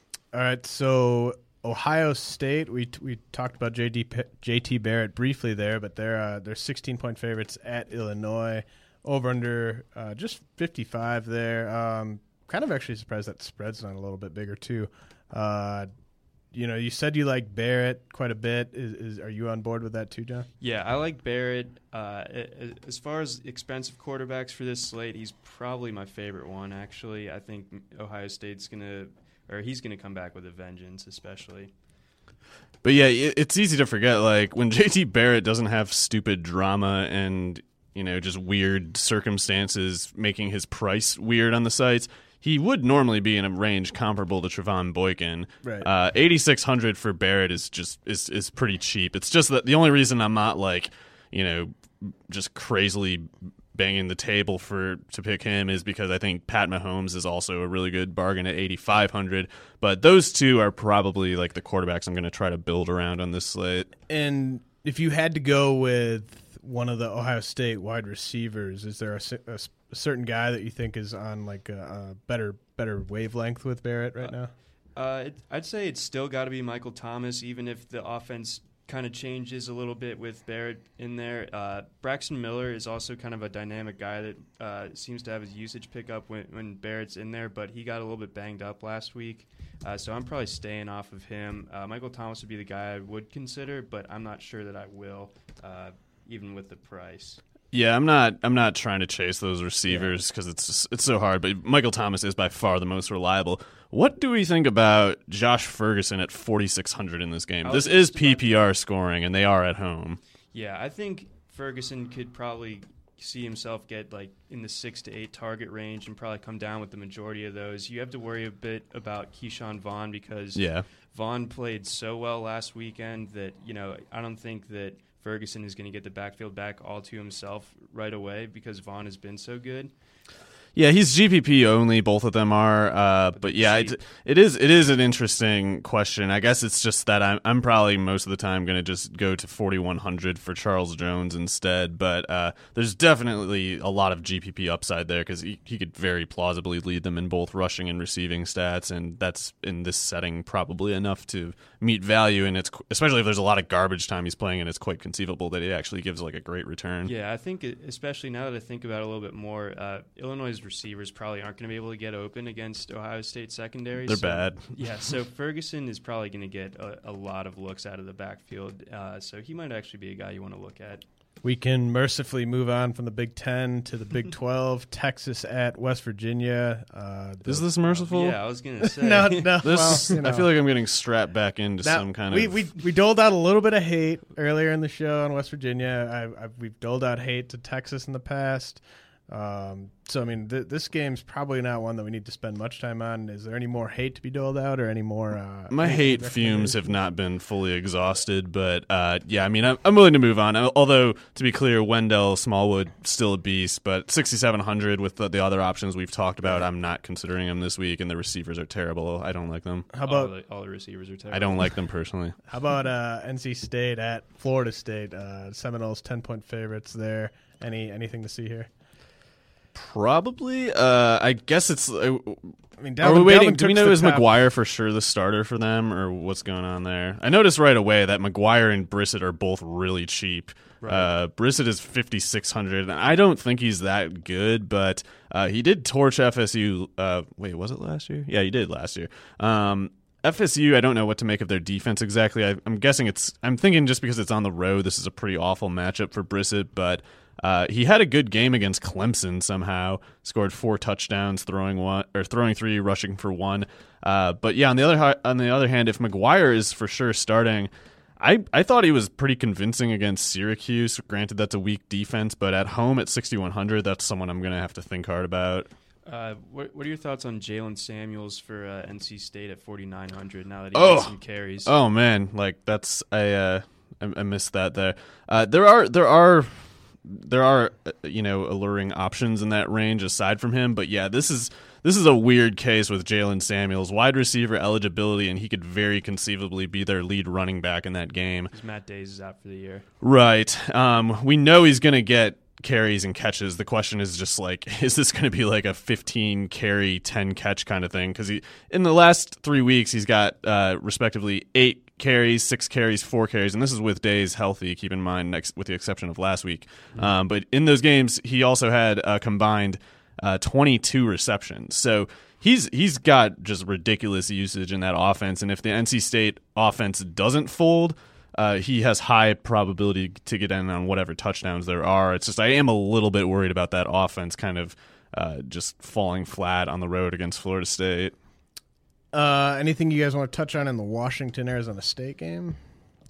All right, so Ohio State, we we talked about JD JT Barrett briefly there, but they're uh, they're 16 point favorites at Illinois, over under uh, just 55 there. Um, kind of actually surprised that spread's not a little bit bigger too. Uh, you know, you said you like Barrett quite a bit. Is, is, are you on board with that too, John? Yeah, I like Barrett. Uh, as far as expensive quarterbacks for this slate, he's probably my favorite one. Actually, I think Ohio State's gonna, or he's gonna come back with a vengeance, especially. But yeah, it's easy to forget. Like when JT Barrett doesn't have stupid drama and you know just weird circumstances making his price weird on the sites he would normally be in a range comparable to Trevone Boykin. Right. Uh, 8600 for Barrett is just is is pretty cheap. It's just that the only reason I'm not like, you know, just crazily banging the table for to pick him is because I think Pat Mahomes is also a really good bargain at 8500, but those two are probably like the quarterbacks I'm going to try to build around on this slate. And if you had to go with one of the Ohio State wide receivers, is there a, a, a certain guy that you think is on like a, a better better wavelength with Barrett right now? Uh, it, I'd say it's still got to be Michael Thomas, even if the offense kind of changes a little bit with Barrett in there. Uh, Braxton Miller is also kind of a dynamic guy that uh, seems to have his usage pick up when, when, Barrett's in there, but he got a little bit banged up last week. Uh, so I'm probably staying off of him. Uh, Michael Thomas would be the guy I would consider, but I'm not sure that I will, uh, even with the price. Yeah, I'm not. I'm not trying to chase those receivers because yeah. it's just, it's so hard. But Michael Thomas is by far the most reliable. What do we think about Josh Ferguson at 4600 in this game? Oh, this is PPR scoring, and they are at home. Yeah, I think Ferguson could probably see himself get like in the six to eight target range and probably come down with the majority of those. You have to worry a bit about Ke'Shawn Vaughn because yeah. Vaughn played so well last weekend that you know I don't think that Ferguson is going to get the backfield back all to himself right away because Vaughn has been so good. Yeah, he's GPP only. Both of them are. Uh, but yeah, it, it is it is an interesting question. I guess it's just that I'm I'm probably most of the time going to just go to 4100 for Charles Jones instead. But uh, there's definitely a lot of GPP upside there because he, he could very plausibly lead them in both rushing and receiving stats, and that's in this setting probably enough to meet value. And it's especially if there's a lot of garbage time he's playing, and it's quite conceivable that he actually gives like a great return. Yeah, I think it, especially now that I think about it a little bit more, uh, Illinois receivers probably aren't going to be able to get open against Ohio State secondary. They're so, bad. Yeah, so Ferguson is probably going to get a, a, lot of looks out of the backfield. Uh, so he might actually be a guy you want to look at. We can mercifully move on from the Big Ten to the Big Twelve. Texas at West Virginia. Uh, the, is this merciful? yeah, I was gonna say. no, no. This, well, you know. I feel like I'm getting strapped back into now, some kind we, of. We we doled out a little bit of hate earlier in the show on West Virginia. I, I, we've doled out hate to Texas in the past. Um, so I mean, th- this game's probably not one that we need to spend much time on. Is there any more hate to be doled out, or any more? Uh, My hate fumes have not been fully exhausted, but uh, yeah, I mean, I'm, I'm, willing to move on. Although to be clear, Wendell Smallwood still a beast, but 6,700 with the, the, other options we've talked about, I'm not considering him this week, and the receivers are terrible. I don't like them. How about all the, all the receivers are terrible? I don't like them personally. How about uh, NC State at Florida State? Uh, Seminoles 10 point favorites there. Any anything to see here? Probably. Uh, I guess it's. Uh, I mean, Dalvin, are we waiting? Do we know is Maguire for sure the starter for them, or what's going on there? I noticed right away that Maguire and Brissett are both really cheap. Right. Uh, Brissett is fifty six hundred. I don't think he's that good, but uh, he did torch FSU. Uh, wait, was it last year? Yeah, he did last year. Um, FSU, I don't know what to make of their defense exactly. I, am guessing it's. I'm thinking just because it's on the road, this is a pretty awful matchup for Brissett. But uh, he had a good game against Clemson somehow. Scored four touchdowns, throwing one or throwing three, rushing for one. Uh, but yeah, on the other on the other hand, if Maguire is for sure starting, I I thought he was pretty convincing against Syracuse. Granted, that's a weak defense, but at home at 6100, that's someone I'm going to have to think hard about. Uh, what, what, are your thoughts on Jaylen Samuels for uh, NC State at 4,900 now that he oh. some carries? Oh man, like that's I uh, I, I missed that there. Uh, there are there are there are uh, you know alluring options in that range aside from him, but yeah, this is this is a weird case with Jaylen Samuels, wide receiver eligibility, and he could very conceivably be their lead running back in that game. Matt Dayes is out for the year, right? Um, we know he's going to get carries and catches. The question is just like, is this going to be like a 15 carry, 10 catch kind of thing? Because he in the last three weeks he's got uh, respectively eight carries, six carries, four carries, and this is with Dayes healthy. Keep in mind, next with the exception of last week. Mm-hmm. Um, but in those games, he also had a combined uh, 22 receptions. So he's he's got just ridiculous usage in that offense. And if the NC State offense doesn't fold, uh, he has high probability to get in on whatever touchdowns there are. It's just I am a little bit worried about that offense kind of uh, just falling flat on the road against Florida State. Uh, anything you guys want to touch on in the Washington Arizona State game?